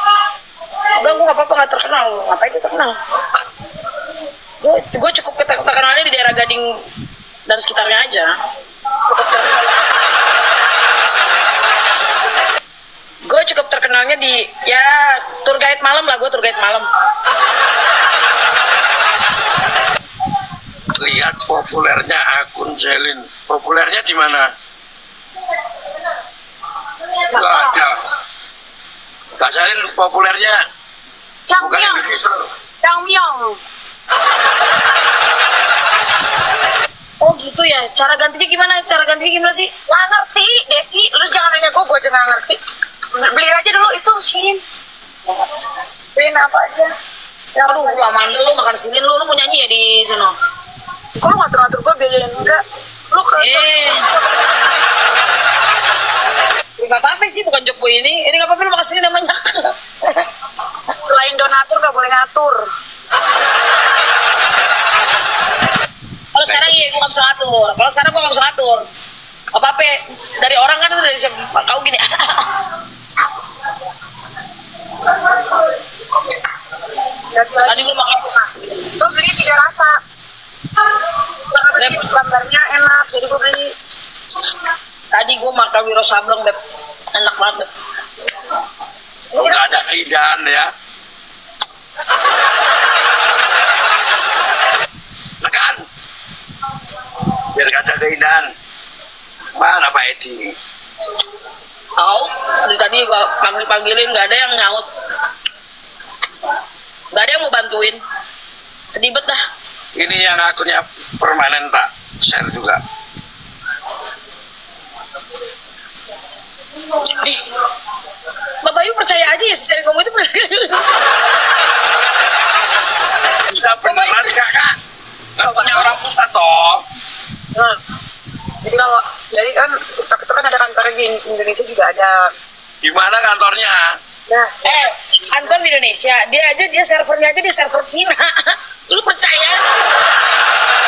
Enggak, gue nggak apa-apa nggak terkenal. Ngapain itu terkenal? Gue gue cukup terkenalnya di daerah Gading dan sekitarnya aja. Gue cukup terkenalnya di ya tour guide malam lah, gue tour guide malam. Lihat populernya akun Selin. Populernya di mana? Gak ada. Kak Selin populernya Yang bukan Indonesia. Myong. Oh gitu ya, cara gantinya gimana? Cara gantinya gimana sih? Nggak ngerti, Desi. Lu jangan nanya gue, gue aja nggak ngerti. Beli aja dulu itu Shin. Beliin apa aja. Ya, Aduh, lu Amanda lu makan sinin lu, lu mau nyanyi ya di sana? Kok lu ngatur-ngatur gue biayain enggak? Lu ke Eh. Gak apa-apa sih, bukan job gue ini. Ini gak apa-apa lu makan sinin namanya. selain donatur gak boleh ngatur. Kalau sekarang iya, gue gak bisa ngatur. Kalau sekarang gue gak bisa ngatur. Apa-apa, dari orang kan dari siapa? Kau gini. Tadi gue makan Gue beli tiga rasa. Lep. gambarnya enak, jadi gue beli. Tadi gue makan Wiro Sableng, Beb. Enak banget, Beb. Ada keindahan ya. Biar nggak ada keindahan. Mana Pak Edi? Tahu, dari tadi gue panggil-panggilin, gak ada yang nyaut. Gak ada yang mau bantuin. Sedih bet dah. Ini yang akunnya permanen tak share juga. Ih, Mbak Bayu percaya aja ya sering ngomong itu. Bisa beneran kakak? Kan punya orang pusat toh. Nah, jadi kan TikTok itu kan ada kantornya di Indonesia juga ada. Di mana kantornya? Nah, eh, kantor di Indonesia, dia aja dia servernya aja di server Cina. Lu percaya?